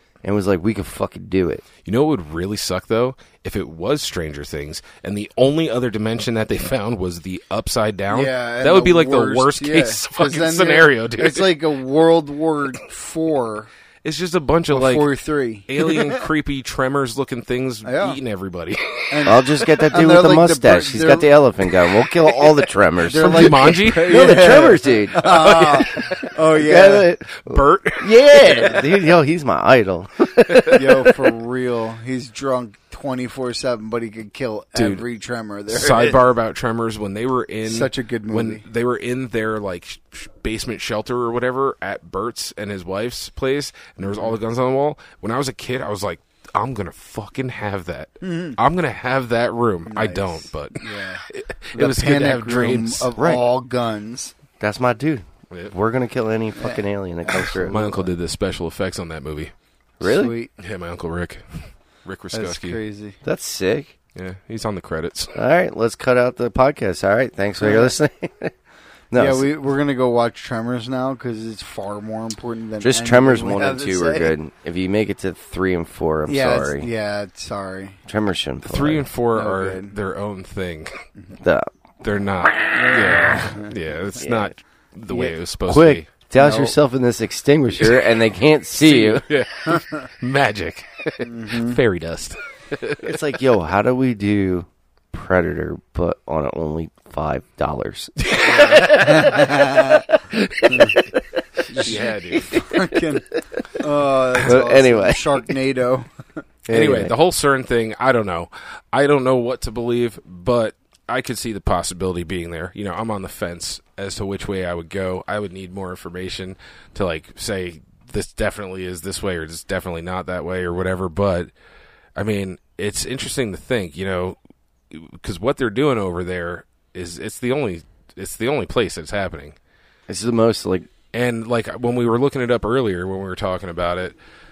and was like, "We could fucking do it." You know what would really suck though? If it was Stranger Things and the only other dimension that they found was the upside down. yeah and that would be like the worst yeah. case 'Cause fucking then scenario, you're- dude. it's like a world war four it's just a bunch of like four three alien creepy tremors looking things Yeah. eating everybody. I'll just get that And dude they're with the like the mustache. bir- He's they're- got the elephant gun. We'll kill all the tremors. They're no, like- Jumanji, the tremors, dude. oh yeah yeah, Bert. yeah. Dude, yo, he's my idol. yo for real he's drunk 24 7 but he could kill Dude. every tremor there Sidebar about tremors when they were in Such a good when movie. they were in their like sh- sh- basement shelter or whatever at Bert's and his wife's place, and there was all the guns on the wall. When I was a kid, I was like. I'm gonna fucking have that. I'm gonna have that room. I Mm-hmm. Nice. don't, but Yeah. it, The was good to panic have room dreams. of Right. all guns. That's my dude. Yeah. We're gonna kill any fucking alien that comes through. my uncle did the special effects on that movie. really? Sweet. Yeah, my uncle Rick, Rick That's Oh, Ruskowski. crazy. That's sick. Yeah, he's on the credits. All right, let's cut out the podcast. All right, thanks for Yeah. listening. no, yeah, we, we're gonna go watch Tremors now because it's far more important than just anything Tremors we one have and to two were say. good. If you make it to three and four, I'm yeah, it's- sorry. yeah, it's sorry. Tremors shouldn't. Play. Three and four No are good. their own thing. the They're not. Yeah, yeah. It's Yeah. not the way Yeah. it was supposed quick. Douse No. yourself in this extinguisher, and they can't see you. to be. Yeah. Mm-hmm. Magic, fairy dust. It's like, yo, how do we do Predator, but on only five dollars? yeah, dude. Fucking- oh, that's Well, uh, awesome. anyway. Sharknado. Anyway, the whole CERN thing, I don't know. I don't know what to believe, but I could see the possibility being there. You know, I'm on the fence as to which way I would go. I would need more information to like say this definitely is this way or this definitely not that way or whatever, but I mean, it's interesting to think, you know, cuz what they're doing over there is it's the only it's the only place that's happening. this is the most like And like when we were looking it up earlier, when we were talking about it,